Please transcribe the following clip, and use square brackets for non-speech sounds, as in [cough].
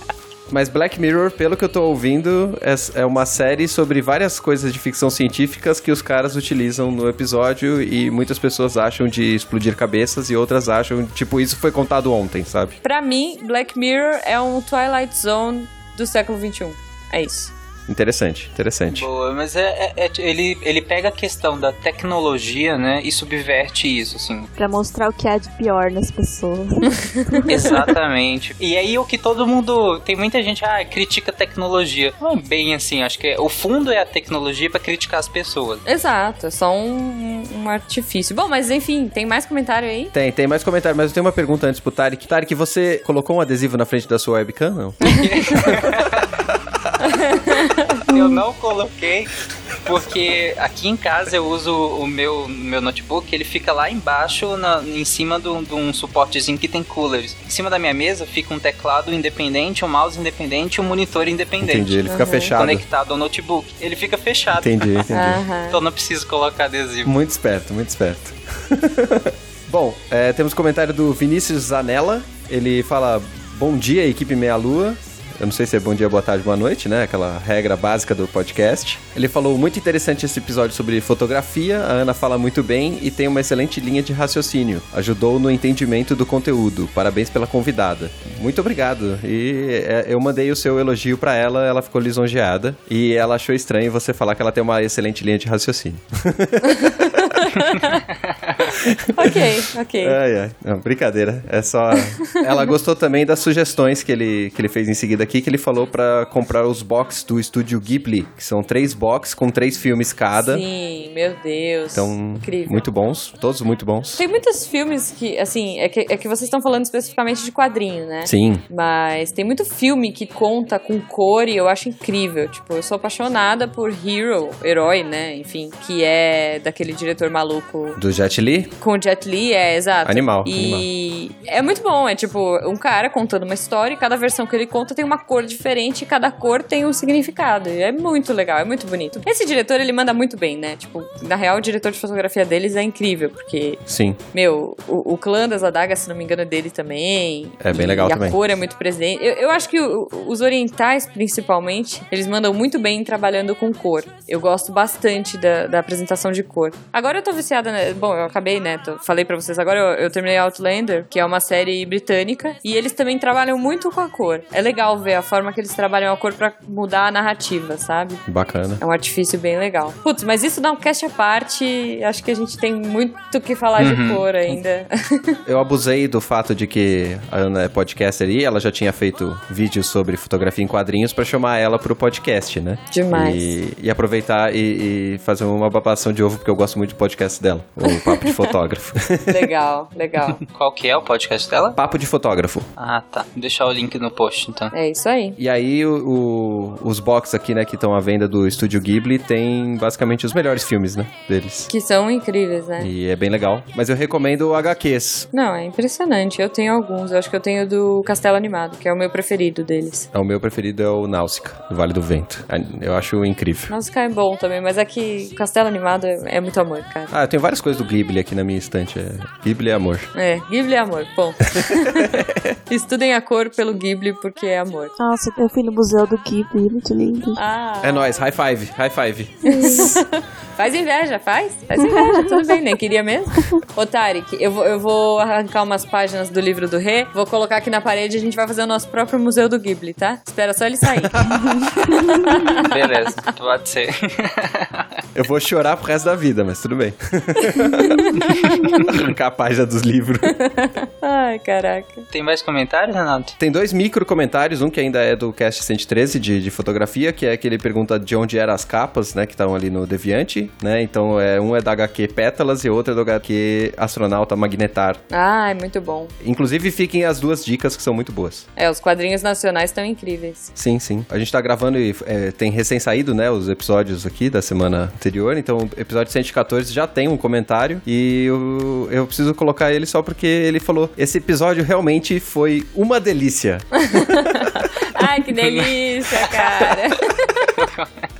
Mas Black Mirror, pelo que eu tô ouvindo, é, é uma série sobre várias coisas de ficção científicas que os caras utilizam no episódio e muitas pessoas acham de explodir cabeças e outras acham, tipo, isso foi contado ontem, sabe? Pra mim, Black Mirror é um Twilight Zone do século XXI. É isso. Interessante, interessante. Boa, mas é, é- é- ele, ele pega a questão da tecnologia, né, e subverte isso, assim. Pra mostrar o que há de pior nas pessoas. Exatamente. E aí o que todo mundo... Tem muita gente, ah, critica a tecnologia. Não é bem assim, acho que é- o fundo é a tecnologia pra criticar as pessoas. Exato, é só um, um artifício. Bom, mas enfim, tem mais comentário aí? Tem, tem mais comentário, mas eu tenho uma pergunta antes pro Tarek. Tarek, você colocou um adesivo na frente da sua webcam? Não? Hum. Eu não coloquei porque aqui em casa eu uso o meu, meu notebook, ele fica lá embaixo, na- em cima de um, de um suportezinho que tem coolers. Em cima da minha mesa fica um teclado independente, um mouse independente e um monitor independente. Entendi, ele fica fechado. Conectado ao notebook. Ele fica fechado. Entendi, entendi. Aham. Então não preciso colocar adesivo. Muito esperto, muito esperto. [laughs] Bom, é, temos comentário do Vinícius Zanella. Ele fala: Bom dia, equipe Meia Lua. Eu não sei se é bom dia, boa tarde, boa noite, né? Aquela regra básica do podcast. Ele falou muito interessante esse episódio sobre fotografia. A Ana fala muito bem e tem uma excelente linha de raciocínio. Ajudou no entendimento do conteúdo. Parabéns pela convidada. Muito obrigado. E é, eu mandei o seu elogio pra ela, ela ficou lisonjeada e ela achou estranho você falar que ela tem uma excelente linha de raciocínio. ok, [laughs] ok. Ai, ai. é. Não, brincadeira. É [laughs] só. Ela gostou também das sugestões que ele, que ele fez em seguida aqui, que ele falou pra comprar os box do estúdio Ghibli, que são três box com três filmes cada. Sim, meu Deus. Então, incrível. muito bons. Todos muito bons. Tem muitos filmes que, assim, é que, é que vocês estão falando especificamente de quadrinho, né? Sim. Mas tem muito filme que conta com cor e eu acho incrível. Tipo, eu sou apaixonada por Hero, herói, né? Enfim, que é daquele diretor maluco Do Jet Li? com o Jet Li, é, exato. Animal, E é muito bom, é tipo, um cara contando uma história e cada versão que ele conta tem uma cor diferente e cada cor tem um significado. E é muito legal, é muito bonito. Esse diretor, ele manda muito bem, né? Tipo, na real, o diretor de fotografia deles é incrível, porque Sim. meu, o, o clã das adagas, se não me engano, é dele também. É bem E- legal e também. a cor é muito presente. Eu, eu acho que o- os orientais, principalmente, eles mandam muito bem trabalhando com cor. Eu gosto bastante da, da apresentação de cor. Agora eu tô viciada, né? Bom, eu acabei, né? Tô- falei pra vocês agora, eu, eu terminei Outlander, que é uma série britânica, e eles também trabalham muito com a cor. É legal ver a forma que eles trabalham a cor pra mudar a narrativa, sabe? Bacana. É um artifício bem legal. Putz, mas isso dá um cast à parte. Acho que a gente tem muito o que falar de cor ainda. Eu abusei do fato de que a Ana é podcaster e ela já tinha feito vídeos sobre fotografia em quadrinhos pra chamar ela pro podcast, né? Demais. E, e aproveitar e, e fazer uma babação de ovo, porque eu gosto muito do podcast dela, o Papo [laughs] de Fotógrafo. legal, legal. Qual que é o podcast dela? Papo de Fotógrafo. Ah, tá. Vou deixar o link no post, então. [laughs] É isso aí. E aí, o- o- os box aqui, né, que estão à venda do Estúdio Ghibli, tem basicamente os melhores filmes, né, deles. Que são incríveis, né? E é bem legal. Mas eu recomendo o HQs. Não, é impressionante. Eu tenho alguns. Eu acho que eu tenho do Castelo Animado, que é o meu preferido deles. O meu preferido é o Náusica, do Vale do Vento. Eu acho incrível. Nossa, é bom também, mas é que Castelo Animado é, é muito amor, cara. verdade. Ah, eu tenho várias coisas do Ghibli aqui na minha estante. É... Ghibli é amor. É, Ghibli é amor, ponto. [laughs] Estudem a cor pelo Ghibli porque é amor. [laughs] Nossa, eu fui no museu do Ghibli, é muito lindo. Ah. É nóis, high five, high five. Faz inveja, faz. Faz inveja, tudo bem, nem queria mesmo. Ô, Tarek, eu vou, eu vou arrancar umas páginas do livro do Rê, vou colocar aqui na parede e a gente vai fazer o nosso próprio museu do Ghibli, tá? Espera só ele sair. Beleza, pode ser. [laughs] Eu vou chorar pro resto da vida, mas tudo bem. [laughs] Arrancar a página dos livros. Ai, caraca. Tem mais comentários, Renato? Tem dois micro comentários, um que ainda é do cast 113 de, de fotografia, que é que ele pergunta de onde eram as capas, né, que estavam ali no Deviante, né? Então, é, um é da HQ Pétalas e outro é do HQ Astronauta Magnetar. Ai, muito bom. Inclusive, fiquem as duas dicas que são muito boas. É, os quadrinhos nacionais estão incríveis. Sim, sim. A gente tá gravando e é, tem recém saído, né, os episódios aqui da semana anterior, então o episódio 114 já tem um comentário e eu, eu preciso colocar ele só porque ele falou, esse episódio realmente foi uma delícia. Ai, que delícia, cara.